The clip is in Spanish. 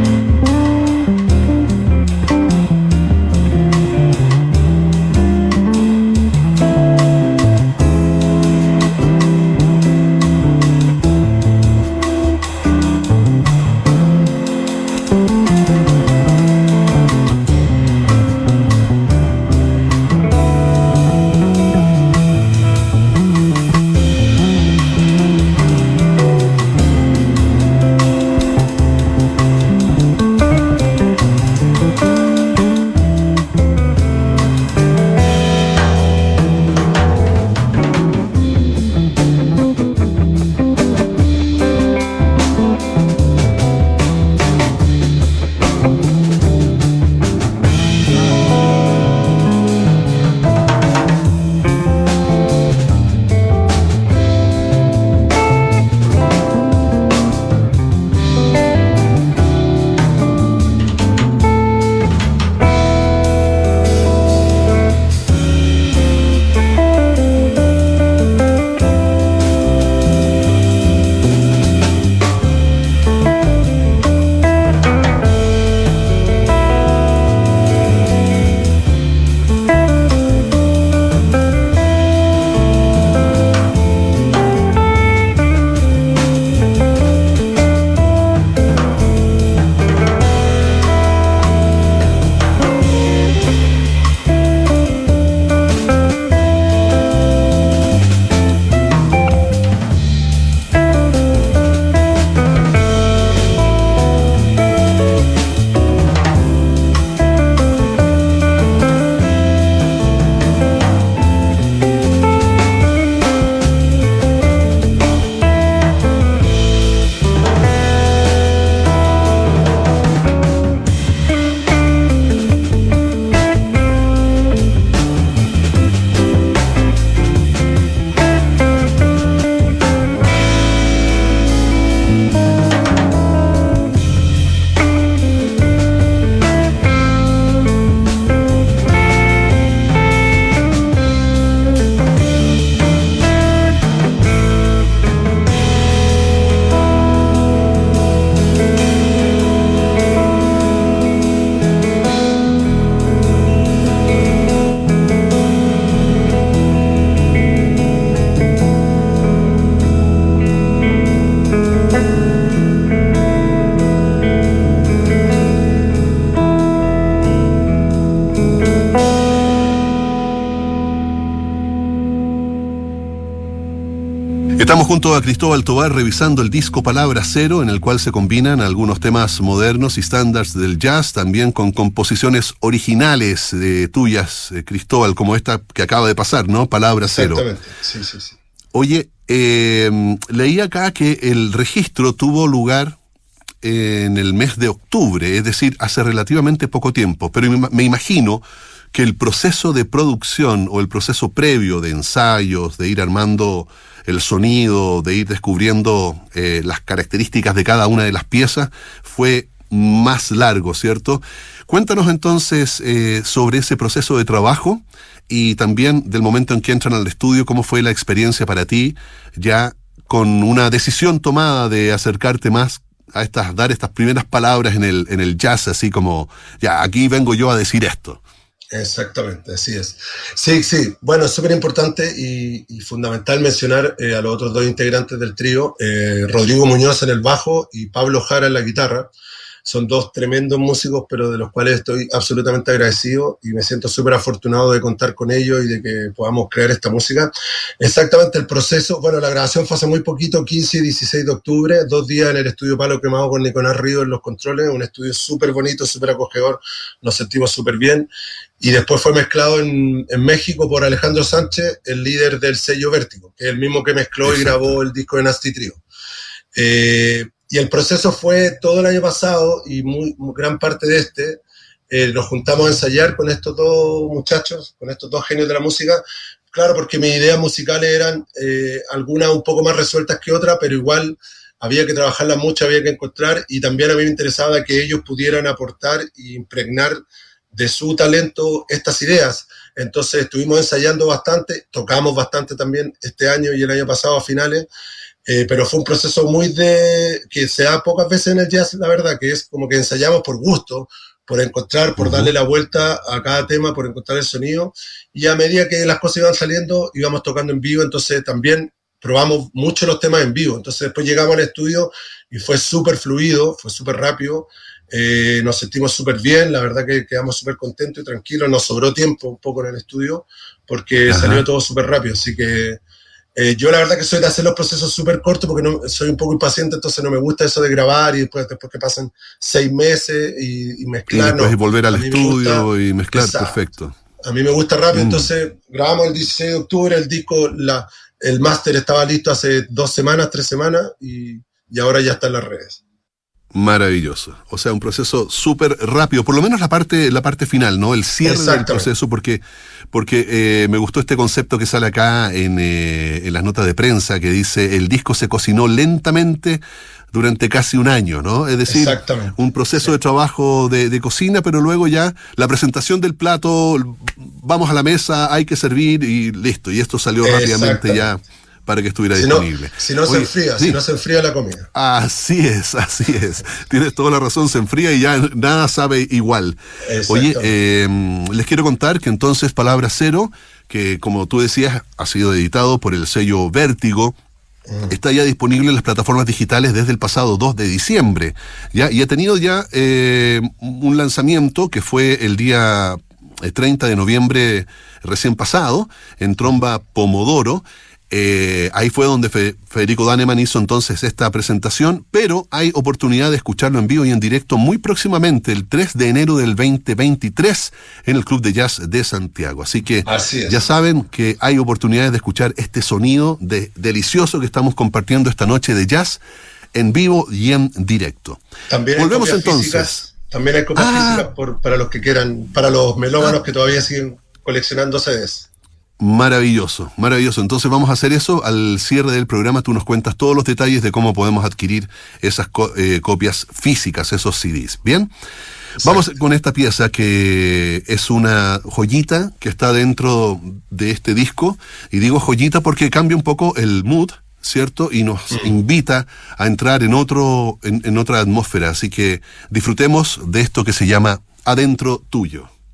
Estamos junto a Cristóbal Tobar revisando el disco Palabra Cero, en el cual se combinan algunos temas modernos y estándares del jazz, también con composiciones originales tuyas, eh, Cristóbal, como esta que acaba de pasar, ¿no? Palabra Cero. Exactamente, sí, sí, sí. Oye, eh, leí acá que el registro tuvo lugar en el mes de octubre, es decir, hace relativamente poco tiempo, pero me imagino que el proceso de producción o el proceso previo de ensayos, de ir armando el sonido, de ir descubriendo eh, las características de cada una de las piezas, fue más largo, ¿cierto? Cuéntanos entonces eh, sobre ese proceso de trabajo y también del momento en que entran al estudio, cómo fue la experiencia para ti, ya con una decisión tomada de acercarte más a estas, dar estas primeras palabras en el, en el jazz, así como, ya, aquí vengo yo a decir esto. Exactamente, así es. Sí, sí, bueno, es súper importante y, fundamental mencionar eh, a los otros dos integrantes del trío, eh, Rodrigo Muñoz en el bajo y Pablo Jara en la guitarra. Son dos tremendos músicos, pero de los cuales estoy absolutamente agradecido y me siento súper afortunado de contar con ellos y de que podamos crear esta música. Exactamente el proceso, bueno, la grabación fue hace muy poquito, 15 y 16 de octubre, dos días en el estudio Palo Quemado con Nicolás Río en los controles, un estudio súper bonito, súper acogedor, nos sentimos súper bien. Y después fue mezclado en, en, México por Alejandro Sánchez, el líder del sello Vértigo, que es el mismo que mezcló y grabó el disco de Nasty Trio. Eh, y el proceso fue todo el año pasado y muy, gran parte de este. Eh, nos juntamos a ensayar con estos dos muchachos, con estos dos genios de la música. Claro, porque mis ideas musicales eran eh, algunas un poco más resueltas que otras, pero igual había que trabajarlas mucho, había que encontrar y también a mí me interesaba que ellos pudieran aportar e impregnar de su talento estas ideas. Entonces estuvimos ensayando bastante, tocamos bastante también este año y el año pasado a finales eh, pero fue un proceso muy de, que se da pocas veces en el jazz, la verdad, que es como que ensayamos por gusto, por encontrar, por darle la vuelta a cada tema, por encontrar el sonido, y a medida que las cosas iban saliendo, íbamos tocando en vivo, entonces también probamos mucho los temas en vivo, entonces después llegamos al estudio y fue súper fluido, fue súper rápido, eh, nos sentimos súper bien, la verdad que quedamos súper contentos y tranquilos, nos sobró tiempo un poco en el estudio, porque salió todo súper rápido, así que eh, yo la verdad que soy de hacer los procesos súper cortos porque no, soy un poco impaciente, entonces no me gusta eso de grabar y después, después que pasen seis meses y, mezclar. Y volver al estudio y mezclar, perfecto. A mí me gusta rápido, mm. entonces grabamos el 16 de octubre, el disco, la, el máster estaba listo hace dos semanas, tres semanas y, y ahora ya está en las redes. Maravilloso. O sea, un proceso súper rápido, por lo menos la parte, la parte final, ¿no? El cierre del proceso, porque, porque eh, me gustó este concepto que sale acá en, eh, en las notas de prensa, que dice, el disco se cocinó lentamente durante casi un año, ¿no? Es decir, un proceso de trabajo de, de, cocina, pero luego ya la presentación del plato, vamos a la mesa, hay que servir y listo. Y esto salió rápidamente ya para que estuviera disponible. si no se enfría, si no se enfría la comida. Así es, así es. Tienes toda la razón, se enfría y ya nada sabe igual. Oye, em, les quiero contar que entonces Palabra Cero, que como tú decías, ha sido editado por el sello Vértigo, mm. Está ya disponible en las plataformas digitales desde el pasado 2 de diciembre. ¿ya? Y ha tenido ya eh, un lanzamiento que fue el día 30 eh, de noviembre recién pasado en Tromba Pomodoro. Eh, ahí fue donde Federico Daneman hizo entonces esta presentación, pero hay oportunidad de escucharlo en vivo y en directo muy próximamente, el 3 de enero del 2023, en el Club de Jazz de Santiago. Así que ya saben que hay oportunidades de escuchar este sonido de, delicioso que estamos compartiendo esta noche de jazz en vivo y en directo. También Volvemos entonces. también hay copias ah. físicas para los que quieran, para los melómanos ah. que todavía siguen coleccionando CDs. Maravilloso, maravilloso. Entonces vamos a hacer eso. Al cierre del programa tú nos cuentas todos los detalles de cómo podemos adquirir esas eh, copias físicas, esos CDs. ¿Bien? Vamos con esta pieza que es una joyita que está dentro de este disco. Y digo joyita porque cambia un poco el mood, ¿cierto? Y nos invita a entrar en, otro, en otra atmósfera. Así que disfrutemos de esto que se llama Adentro Tuyo,